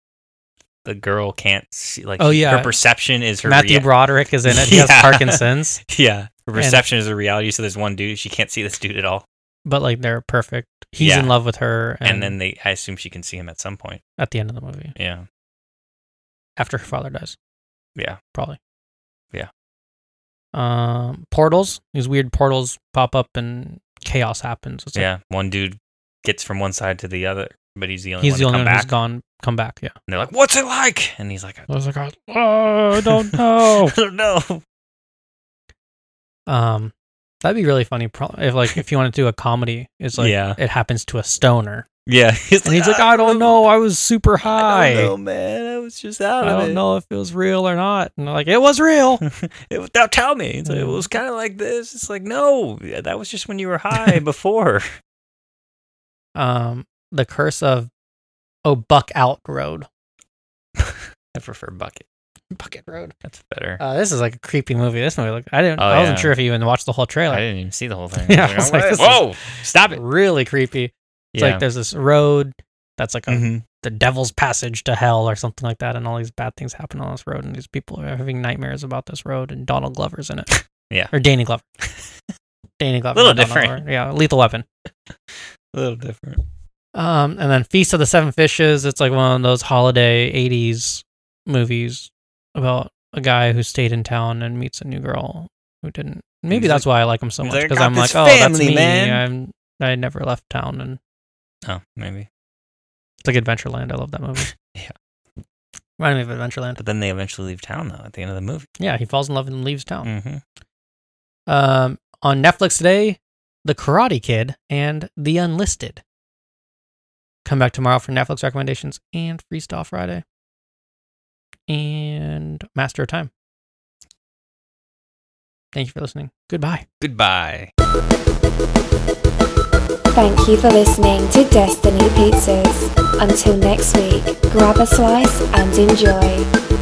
the girl can't see like Oh, she- yeah. her perception is her Matthew rea- Broderick is in it. He Yeah. has Parkinson's, yeah her And- perception is her reality. So there's one dude she can't see this dude at all, but like they're perfect. He's Yeah. in love with her, and, and, then they I assume she can see him at some point. at the end of the movie, Yeah, after her father dies, yeah, probably. Yeah. Um, portals. These weird portals pop up, and chaos happens. It's like, yeah. One dude gets from one side to the other, but he's the only He's one the to only come one back. who's gone. Come back, yeah. And they're like, "What's it like?" And he's like, I was like, oh, I don't know. "I don't know." um, that'd be really funny pro- if like if you want to do a comedy. It's like Yeah. it happens to a stoner, Yeah, and he's like, I don't know. I was super high. I don't know, man. I was just out I of don't it. know if it was real or not. And they're like, it was real. it, was- now tell me. It's like, Yeah. It was kind of like this. It's like, no, yeah, that was just when you were high before. um, the curse of oh Buck Out Road, I prefer bucket. Bucket Road. That's better. Uh, this is like a creepy movie. This movie, like I didn't, Oh, I wasn't yeah. sure if you even watched the whole I trailer. didn't even see the whole thing. Yeah, I I was "What? like, this is- whoa, stop it. Really creepy. It's yeah. like Mm-hmm. there's this road that's like a Mhm. the devil's passage to hell or something like that, and all these bad things happen on this road, and these people are having nightmares about this road, and Donald Glover's in it. Yeah. or Danny Glover. Danny Glover. Little not Donald different. Glover. Yeah, Lethal Weapon. a little different. Um, and then Feast of the Seven Fishes. It's like one of those holiday '80s movies about a guy who stayed in town and meets a new girl who didn't. Maybe He's that's why I like him so he's much like, "I because got I'm like, this oh, that's family, me. man." I'm I never left town, and Oh, maybe. it's like Adventureland. I love that movie. Yeah. reminded me of Adventureland. But then they eventually leave town though at the end of the movie. Yeah, he falls in love and leaves town. Mm-hmm. Um, on Netflix today, The Karate Kid and The Unlisted. Come back tomorrow for Netflix recommendations and Freestyle Friday and Master of Time. Thank you for listening. Goodbye. Goodbye. Thank you for listening to Destiny Pizzas. Until next week, grab a slice and enjoy.